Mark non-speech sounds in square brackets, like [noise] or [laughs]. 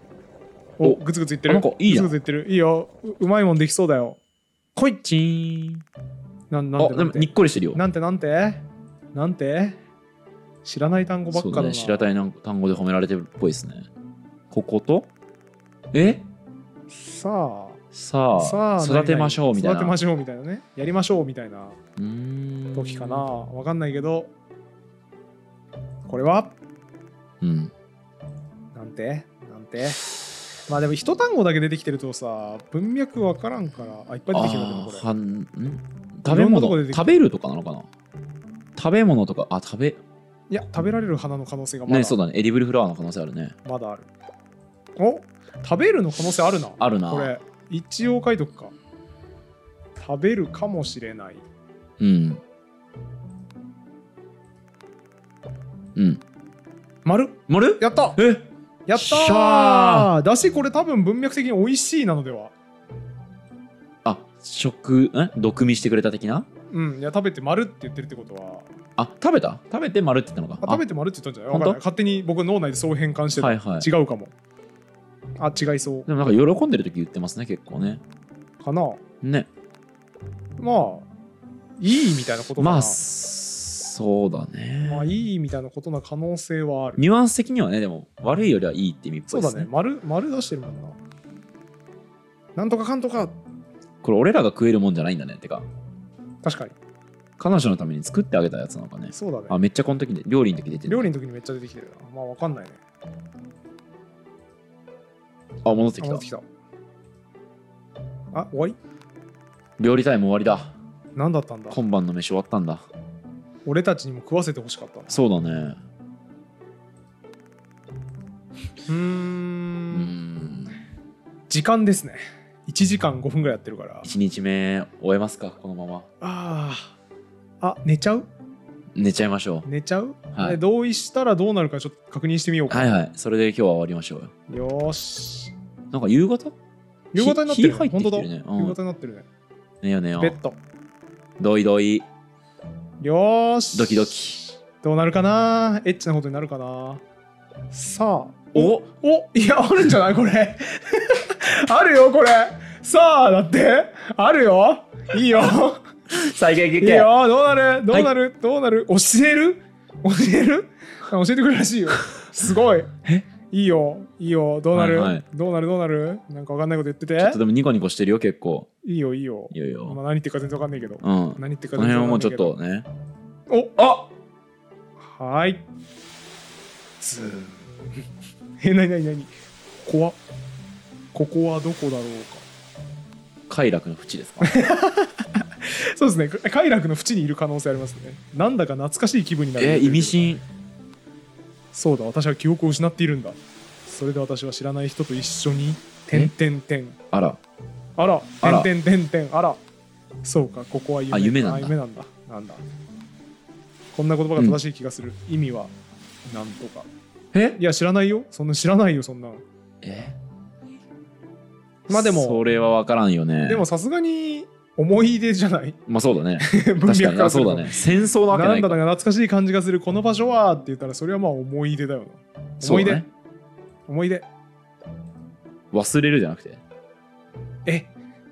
おおグツグツいってあなるんかいいじゃグんツグツいってるいいよううまいもんできそうだよこいちーんなんなんあてでなもんてにっこりしてるよなんてなんてなんて知らない単語ばっそうかだだねな白体の単語で褒められてるっぽいですねこことえささああさあ育てましょうみたいな育てましょうみたいなねやりましょうみたいなうーん時かなわかんないけどこれはうんなんてなんてまあでも一単語だけ出てきてるとさ文脈わからんからあいっぱい出てきてるんだけどあーこはんん食べいろんなとこ出て物くる食べるとかなのかな食べ物とかあ食べれいや食べられる花の可能性がまだ,、ねそうだねエディブルフラワーの可能性あるねまだあるお食べるの可能性あるなあるなこれ一応書いとくか食べるかもしれないうんうん丸丸やったえやっしたゃーだしこれ多分文脈的に美味しいなのではあ食え毒味してくれた的なうんいや食べて丸って言ってるってことはあ食べた食べて丸って言ったのかあ食べてて丸って言ったんじゃないわ本か当んない勝手に僕脳内でそう変換してた、はいはい違うかもあ違いそうでもなんか喜んでる時言ってますね結構ねかなねまあいいみたいなことかな、ままああ、そうだね、いいみたいなことな可能性はあるニュアンス的にはねでも悪いよりはいいって意味っぽそいうでだすねね丸丸出してるもんななんとかかんとかこれ俺らが食えるもんじゃないんだねってか確かに彼女のために作ってあげたやつなのかねそうだあねめっちゃこの時で料理の時出てる料理の時にめっちゃ出てきてるなまあわかんないねあ戻ってあき戻たってきたあ終わり料理タイム終わりだ何だったんだ今晩の飯終わったんだ俺たちにも食わせてほしかったなうそうだねーうんん時間ですね1時間5分ぐらいやってるから1日目終えますかこのままあーあ寝ちゃう寝ちゃいましょ寝ちゃう、はいで同意したらどうなるかちょっと確認してみよううか、はいはいそれで今日は終わりましょうよよーしなんか夕方夕方になってる、ね、日日入本って当きだ、てるね夕うん方になってるね寝よう寝よベッうドどいどいよーしドキドキどうなるかなエッチなことになるかなさあおおいやあるんじゃないこれ [laughs] あるよこれさあだってあるよいい [laughs] よ再現いい劇よどうなるどうなる、どうなる教える教えるあ教えてくれるらしいよすごいえいいよいいよどうなる、はいはいどうなるどうなるなんかわかんないこと言っててちょっとでもニコニコしてるよ結構いいよいいよいいよいいまあ、よ何言ってるか全然わかんないけど、うんこ何言ってるかの全然辺はわかもうんちないょけっどとねおあはーい。ズーン。え、なになになに怖っここはどこだろう快楽の淵ですかか。そうですね。か快楽の淵にいる可能性ありますね。なんだか懐かしい気分になる。え意味深そうだ、私は記憶を失っているんだ。それで私は知らない人と一緒に、てんてんてん。あらあら、あらてんてんてんてん。あら。そうか、ここは夢あ夢なんだあ夢なんだ。なんだ。こんな言葉が正しい気がする。意味は、なんとか。えいや、知らないよ。そんな知らないよ、そんなの。えまあでも、それは分からんよねでもさすがに思い出じゃないまあそうだね文確か脈にかあらすそるとうだね戦争なわけなないんだかか懐かしい感じがするこの場所はって言ったらそれはまあ思い出だよなそ思うい出、だね思い出忘れるじゃなくてえ